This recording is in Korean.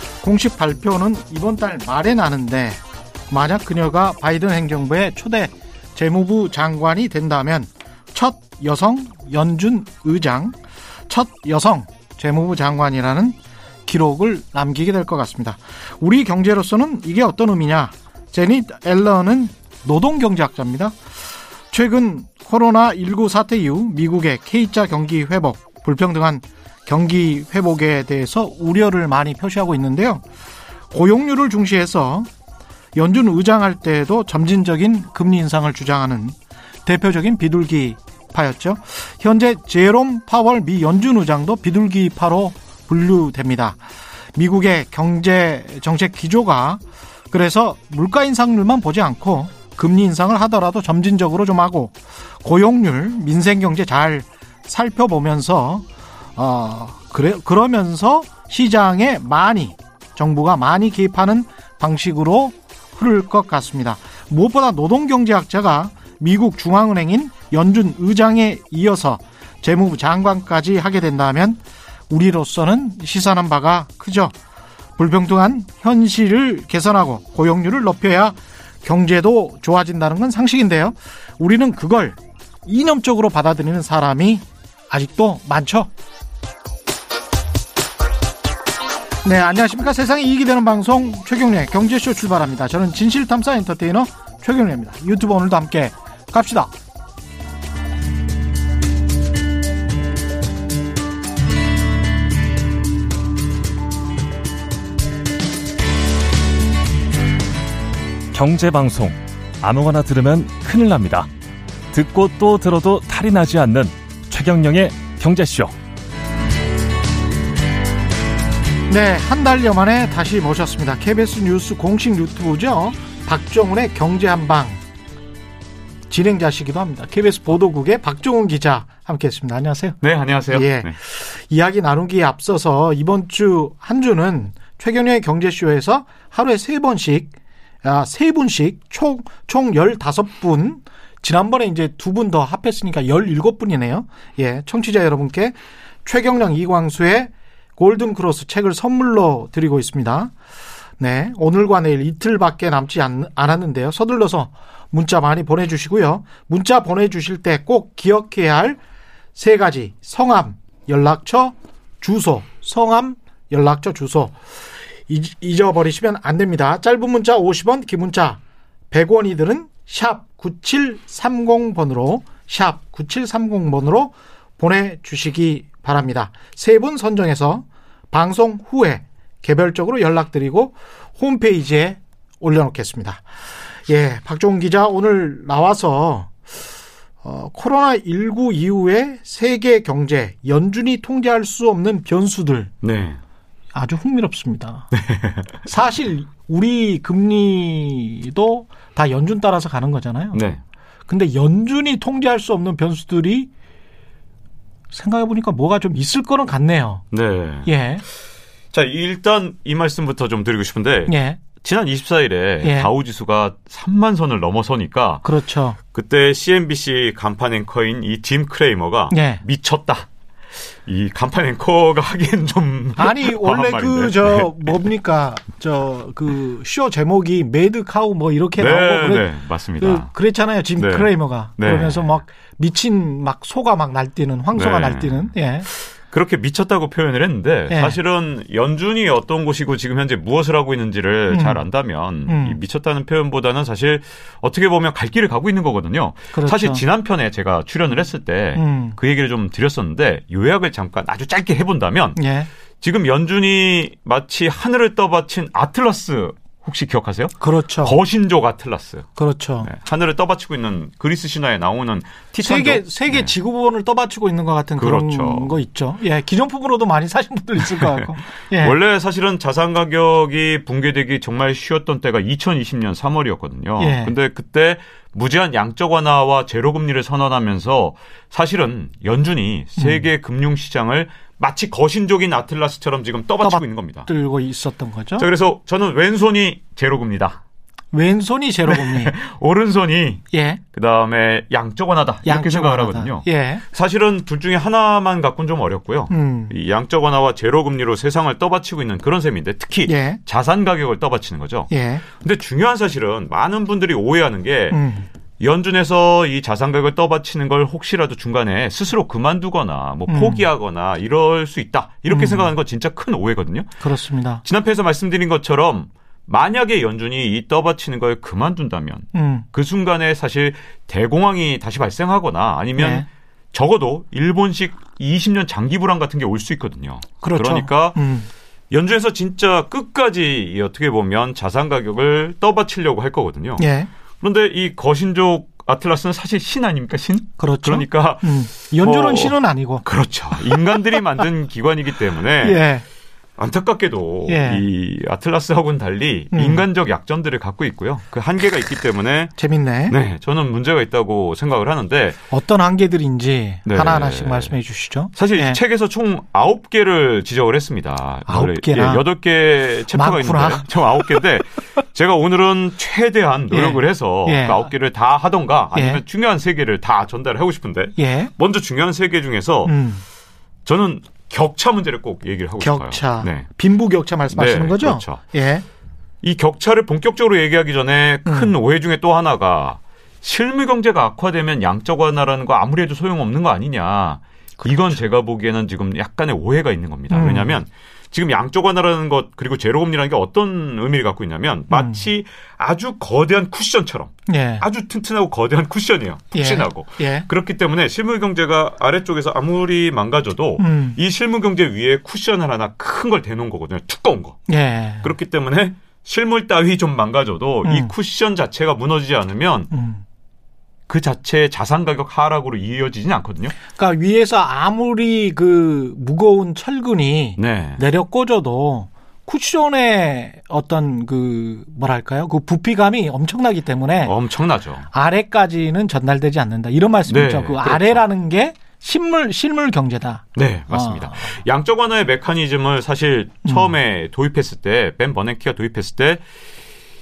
공식 발표는 이번 달 말에 나는데 만약 그녀가 바이든 행정부의 초대 재무부 장관이 된다면 첫 여성 연준 의장, 첫 여성 재무부 장관이라는 기록을 남기게 될 것 같습니다. 우리 경제로서는 이게 어떤 의미냐? 제닛 앨런은 노동 경제학자입니다. 최근 코로나19 사태 이후 미국의 K자 경기 회복, 불평등한 경기 회복에 대해서 우려를 많이 표시하고 있는데요. 고용률을 중시해서 연준 의장할 때에도 점진적인 금리 인상을 주장하는 대표적인 비둘기파였죠. 현재 제롬 파월 미 연준 의장도 비둘기파로 분류됩니다. 미국의 경제 정책 기조가 그래서 물가 인상률만 보지 않고 금리 인상을 하더라도 점진적으로 좀 하고 고용률, 민생 경제 잘 살펴보면서 어 그래 그러면서 시장에 많이 정부가 많이 개입하는 방식으로 흐를 것 같습니다. 무엇보다 노동경제학자가 미국 중앙은행인 연준 의장에 이어서 재무부 장관까지 하게 된다면 우리로서는 시사하는 바가 크죠. 불평등한 현실을 개선하고 고용률을 높여야 경제도 좋아진다는 건 상식인데요. 우리는 그걸 이념적으로 받아들이는 사람이 아직도 많죠. 네, 안녕하십니까. 세상에 이익이 되는 방송 최경련의 경제쇼 출발합니다. 저는 진실탐사 엔터테이너 최경련입니다. 유튜브 오늘도 함께 갑시다. 경제방송 아무거나 들으면 큰일 납니다. 듣고 또 들어도 탈이 나지 않는 최경령의 경제쇼. 네, 한 달여 만에 다시 모셨습니다. KBS 뉴스 공식 유튜브죠. 박정훈의 경제 한방 진행자시기도 합니다. KBS 보도국의 박종훈 기자 함께했습니다. 안녕하세요. 네, 안녕하세요. 예, 네. 이야기 나누기에 앞서서 이번 주 한 주는 최경영의 경제쇼에서 하루에 세 번씩 아, 세 분씩 총, 총 15분, 지난번에 이제 두 분 더 합했으니까 17분이네요. 예, 청취자 여러분께 최경령 이광수의 골든 크로스 책을 선물로 드리고 있습니다. 네, 오늘과 내일 이틀밖에 남지 않, 않았는데요. 서둘러서 문자 많이 보내주시고요. 문자 보내주실 때 꼭 기억해야 할 세 가지 성함, 연락처, 주소, 성함, 연락처, 주소. 잊- 잊어버리시면 안 됩니다. 짧은 문자 50원, 긴 문자 100원이들은 샵 9730번으로 샵 9730번으로 보내주시기 바랍니다. 세 분 선정해서 방송 후에 개별적으로 연락드리고 홈페이지에 올려놓겠습니다. 예, 박종훈 기자 오늘 나와서 어, 코로나19 이후에 세계 경제 연준이 통제할 수 없는 변수들 네. 아주 흥미롭습니다. 사실 우리 금리도 다 연준 따라서 가는 거잖아요. 네. 근데 연준이 통제할 수 없는 변수들이 생각해 보니까 뭐가 좀 있을 거는 같네요. 네. 예. 자, 일단 이 말씀부터 좀 드리고 싶은데 예. 지난 24일에 예. 다우 지수가 3만 선을 넘어서니까 그렇죠. 그때 CNBC 간판 앵커인 이짐 크레이머가 예. 미쳤다. 이 간판 앵커가 하기엔 좀 아니 원래 과한 그 말인데. 저 뭡니까 저 그 쇼 제목이 매드 카우 뭐 이렇게 네, 나오고 그래, 네, 맞습니다. 그, 그랬잖아요 짐 네. 크레이머가 네. 그러면서 막 미친 막 소가 막 날뛰는 황소가 네. 날뛰는 예 그렇게 미쳤다고 표현을 했는데 예. 사실은 연준이 어떤 곳이고 지금 현재 무엇을 하고 있는지를 음. 잘 안다면 음. 이 미쳤다는 표현보다는 사실 어떻게 보면 갈 길을 가고 있는 거거든요. 그렇죠. 사실 지난 편에 제가 출연을 했을 때그 음. 얘기를 좀 드렸었는데 요약을 잠깐 아주 짧게 해본다면 예 지금 연준이 마치 하늘을 떠받친 아틀라스 혹시 기억하세요? 그렇죠 거신족 아틀라스. 그렇죠 네, 하늘을 떠받치고 있는 그리스 신화에 나오는 티탄족. 세계 세계 네. 지구본을 떠받치고 있는 것 같은 그런 그렇죠. 거 있죠. 예, 기념품으로도 많이 사신 분들 있을 것 같고. 예. 원래 사실은 자산 가격이 붕괴되기 정말 쉬웠던 때가 2020년 3월이었거든요. 예. 근데 그때 무제한 양적 완화와 제로 금리를 선언하면서 사실은 연준이 세계 금융 시장을 마치 거신족인 아틀라스처럼 지금 떠받치고 떠받- 있는 겁니다. 들고 있었던 거죠. 자, 그래서 저는 왼손이 제로 금리다. 왼손이 제로금리. 오른손이 예. 그다음에 양적 완화다 이렇게 양쪽 생각을 하나다. 하거든요. 예. 사실은 둘 중에 하나만 갖고는 좀 어렵고요. 음. 이 양적 완화와 제로 금리로 세상을 떠받치고 있는 그런 셈인데 특히 예. 자산 가격을 떠받치는 거죠. 예. 근데 중요한 사실은 많은 분들이 오해하는 게 음. 연준에서 이 자산 가격을 떠받치는 걸 혹시라도 중간에 스스로 그만두거나 뭐 음. 포기하거나 이럴 수 있다 이렇게 음. 생각하는 건 진짜 큰 오해거든요. 그렇습니다. 지난 회에서 말씀드린 것처럼 만약에 연준이 이 떠받치는 걸 그만둔다면 음. 그 순간에 사실 대공황이 다시 발생하거나 아니면 네. 적어도 일본식 20년 장기 불황 같은 게 올 수 있거든요. 그렇죠. 러니까 음. 연준에서 진짜 끝까지 이 어떻게 보면 자산 가격을 떠받치려고 할 거거든요. 예. 그런데 이 거신족 아틀라스는 사실 신 아닙니까 신? 그렇죠. 그러니까 음. 연준은 뭐- 신은 아니고. 그렇죠. 인간들이 만든 기관이기 때문에 예. 안타깝게도 예. 이 아틀라스하고는 달리 음. 인간적 약점들을 갖고 있고요. 그 한계가 있기 때문에 재밌네. 네, 저는 문제가 있다고 생각을 하는데 어떤 한계들인지 네. 하나하나씩 말씀해 주시죠. 사실 예. 이 책에서 총 9개를 지적을 했습니다. 아홉 원래, 개나? 예, 8개 챕터가 많구나. 있는데 총 9개인데 제가 오늘은 최대한 노력을 해서 예. 그 9개를 다 하던가 아니면 예. 중요한 3개를 다 전달하고 싶은데 예. 먼저 중요한 3개 중에서 음. 저는 격차 문제를 꼭 얘기를 하고 격차. 싶어요. 네. 빈부 격차 말씀하시는 네, 거죠? 그렇죠. 예. 이 격차를 본격적으로 얘기하기 전에 큰 음. 오해 중에 또 하나가 실물 경제가 악화되면 양적 완화라는 거 아무리 해도 소용없는 거 아니냐. 이건 제가 보기에는 지금 약간의 오해가 있는 겁니다. 그렇죠. 음. 왜냐하면 지금 양적 완화라는 것 그리고 제로금리라는 게 어떤 의미를 갖고 있냐면 마치 아주 거대한 쿠션처럼 예. 아주 튼튼하고 거대한 쿠션이에요. 푹신하고. 예. 그렇기 때문에 실물 경제가 아래쪽에서 아무리 망가져도 음. 이 실물 경제 위에 쿠션을 하나 큰 걸 대놓은 거거든요. 두꺼운 거. 예. 그렇기 때문에 실물 따위 좀 망가져도 이 음. 쿠션 자체가 무너지지 않으면 음. 그 자체의 자산 가격 하락으로 이어지진 않거든요. 그러니까 위에서 아무리 그 무거운 철근이 네. 내려 꽂아도 쿠션의 어떤 그 뭐랄까요? 그 부피감이 엄청나기 때문에 엄청나죠. 아래까지는 전달되지 않는다. 이런 말씀이죠. 네, 그 그렇죠. 아래라는 게 실물 실물 경제다. 네, 맞습니다. 아. 양적 완화의 메커니즘을 사실 음. 처음에 도입했을 때, 벤 버냉키가 도입했을 때